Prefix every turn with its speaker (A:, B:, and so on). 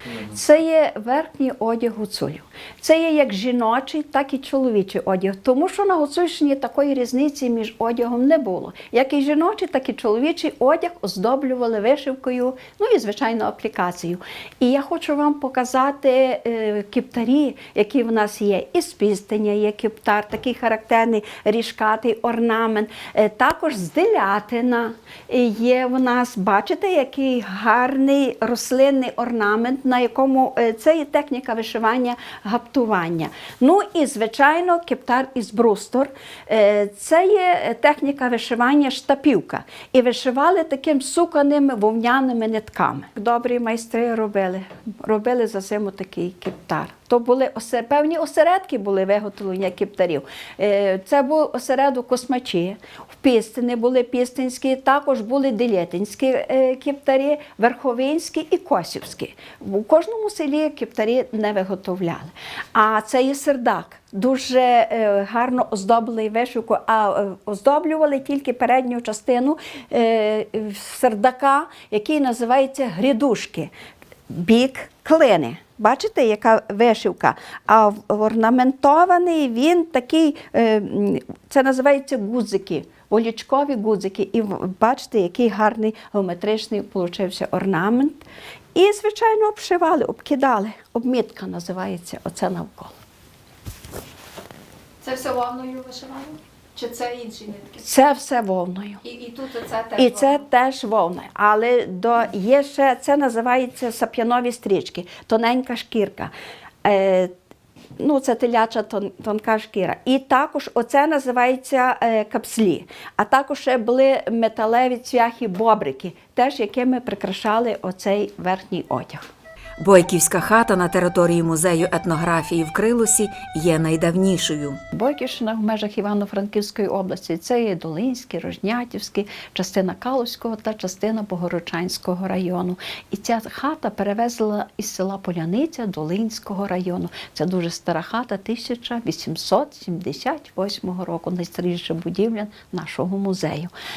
A: Це є верхній одяг гуцулів. Це є як жіночий, так і чоловічий одяг. Тому що на Гуцульщині такої різниці між одягом не було. Як і жіночий, так і чоловічий одяг оздоблювали вишивкою, ну і звичайно аплікацією. І я хочу вам показати е, кептарі, які в нас є. І з пістиня є кептар, такий характерний ріжкатий орнамент. Е, також з делятина є в нас, бачите, який гарний рослинний орнамент, на якому е, це є техніка вишивання гаптування. Ну і, звичайно, кептар із брустор. Е, Це є техніка вишивання штапівка. І вишивали таким суканими вовняними нитками. Добрі майстри робили. Робили за зиму такий кептар. То були певні осередки були виготовлення кептарів. Е, Це був осередок космачі. В Пістини були пістинські, також були делятинські е, кептарі, верховинські і косівські. У кожному селі кептарі не виготовляли. А це є сердак. Дуже е, гарно оздобили вишивку, а е, оздоблювали тільки передню частину е, сердака, який називається грідушки бік клини. Бачите, яка вишивка? А орнаментований він такий, це називається гудзики, волічкові гудзики. І бачите, який гарний геометричний получився орнамент. І, звичайно, обшивали, обкидали. Обмітка називається оце навколо.
B: Це все вовною вишивали? Чи це інші нитки?
A: Це все вовною.
B: І, і тут оце теж
A: І це
B: вовна?
A: теж вовна. Але до, є ще, це називається сап'янові стрічки, тоненька шкірка. Е, ну, це теляча тон, тонка шкіра. І також оце називається е, капслі. А також ще були металеві цвяхи бобрики, теж якими прикрашали оцей верхній одяг.
C: Бойківська хата на території музею етнографії в Крилусі є найдавнішою.
A: Бойківщина в межах Івано-Франківської області це є Долинський, Рожнятівський, частина Калузького та частина Богородчанського району. І ця хата перевезла із села Поляниця Долинського району. Це дуже стара хата 1878 року, найстаріша будівля нашого музею.